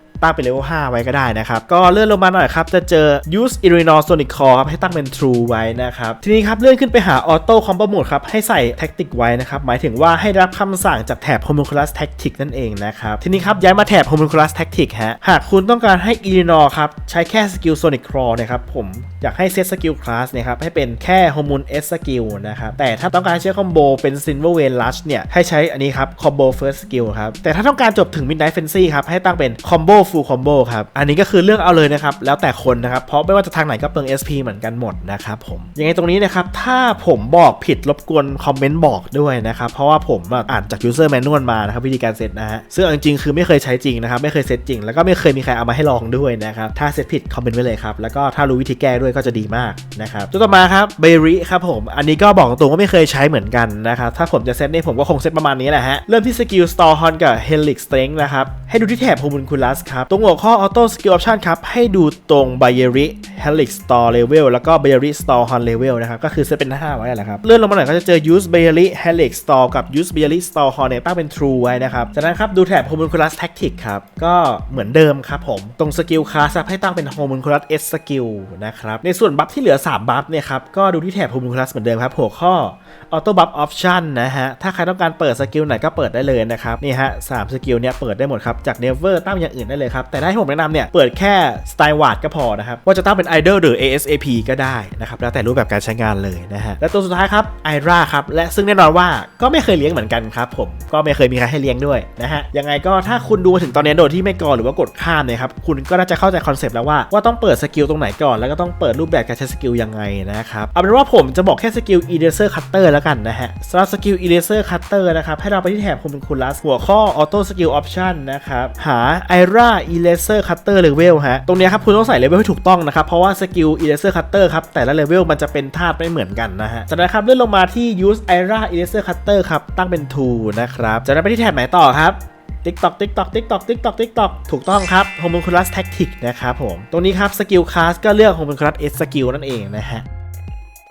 ตั้งเป็นเลเวล5ไว้ก็ได้นะครับ ก็เลื่อนลงมาหน่อยครับ จะเจอ use i r i n o sonic core ครับให้ตั้งเป็น true ไว้นะครับ ทีนี้ครับเลื่อนขึ้นไปหา auto combo mode ครับ ให้ใส่ tactic ไว้นะครับ หมายถึงว่าให้รับคำสั่งจากแถบ homunculus tactic นั่นเองนะครับ ทีนี้ครับย้ายมาแถบ homunculus tactic ฮะ หากคุณต้องการให้ i r i n o ครับใช้แค่สกิล sonic core นะครับ ผมอยากให้เซตสกิลคลาสเนี่ยครับให้เป็นแค่ homun s skill นะครับ แต่ถ้าต้องการใช้คอมโบเป็น silver vein rush เนี่ยให้ใช้อันนี้ครับ combo first skill ครับ แต่ถ้าต้องการจบถึง midnight frenzy ครับให้ตั้งเป็น combo full combo ครับ อันนี้ก็คือเลือกเอาเลยนะครับ แล้วแต่คนนะครับ เพราะไม่ว่าจะทางไหนก็เปลือง SP เหมือนกันหมดนะครับผม ยังไงตรงนี้นะครับ ถ้าผมบอกผิดรบกวนคอมเมนต์บอกด้วยนะครับ เพราะว่าผมอ่านจาก user manual มานะครับวิธีการเซตนะฮะ ซึ่งจริงๆคือไม่เคยใช้จริงนะครับ ไม่เคยเซตจริง แล้วก็ไม่เคยมีใครเอามาให้ลองด้วยนะครับ ถ้าเซตผิดคอมเมนต์ไว้เลยครับ แล้วก็ถ้ารู้วิธีแก้ด้วยก็จะดีมากนะครับ ตัวต่อมาครับเบริครับผม อันนี้ก็บอกตรงว่าไม่เคยใช้เหมือนกันนะครับ ถ้าผมจะเซตนี่ผมก็คงเซตประมาณนี้แหละฮะ เริ่มที่สกิล Store Horn กับ Helix Strength นะครับ ให้ดูที่แถบ Homunculus ครับตรงหัวข้อ Auto Skill Option ครับ ให้ดูตรง b a y e r i Helix Store Level แล้วก็ b a y e r i Store Horn Level นะครับ ก็คือเซตเป็น 5 ไว้แหละครับ เลื่อนลงมาหน่อยก็จะเจอ Use b a y e r i Helix Store กับ Use b a y e r i Store Horn เนี่ยตั้งเป็น True ไว้นะครับ จากนั้นครับ ดูแถบ Homunculus Tactic ครับ ก็เหมือนเดิมครับผม ตรงสกิลคลาสให้ตั้งเป็น Homunculus S Skill นะครับ ในส่วนบัฟที่เหลือ 3 บัฟเนี่ยครับ ก็ดูที่แถบ Homunculus เหมือนเดิมครับ หัวข้อ Auto Buff Option นะฮะ ถ้าใครต้องการเปิดสกิลไหนก็เปิดได้เลยนะครับ นี่ฮะสามสกิลเนี่ยเปิดได้หมดครับ จาก Never ตั้งอย่างอื่นได้เลยครับ แต่ถ้าให้ผมแนะนำเนี่ย เปิดแค่ Style Ward ก็พอนะครับ ว่าจะตั้งเป็น Idol หรือ ASAP ก็ได้นะครับ แล้วแต่รูปแบบการใช้งานเลยนะฮะ และตัวสุดท้ายครับ Ira ครับ และซึ่งแน่นอนว่าก็ไม่เคยเลี้ยงเหมือนกันครับผม ก็ไม่เคยมีใครให้เลี้ยงด้วยนะฮะ ยังไงก็ถ้าคุณดูถึงตอนนี้โดยที่ไม่กอหรือว่ากดข้ามเนี่ยครับ คุณก็น่าจะเข้าใจคอนเซปต์แล้วว่าว่าต้องเปิดสกิลตรงไหนก่อน แล้วก็ต้องเปิดรูปแบบการใช้สกิลยังไงนะครับ เอาเป็นว่าผมจะบอกแค่สกิล Eraser Cutter แล้วกันนะฮะสำหรับสกิล Eraser Cutter นะครับ ให้เราไปที่แถบ Homunculus หัวข้อ Auto Skill Option นะครับ หา Ira Eraser Cutter Level ฮะ ตรงนี้ครับคุณต้องใส่เลเวลให้ถูกต้องนะครับ เพราะว่าสกิล Eraser Cutter ครับ แต่ละเลเวลมันจะเป็นธาตุไม่เหมือนกันนะฮะ จากนั้นครับเลื่อนลงมาที่ Use Ira Eraser Cutter ครับ ตั้งเป็น2นะครับ จากนั้นไปที่แถบไหนต่อครับ TikTok TikTok TikTok TikTok TikTok ถูกต้องครับ Homunculus Tactic นะครับผม ตรงนี้ครับสกิลคลาสก็เลือก Homunculus S Skill นั่นเองนะฮะ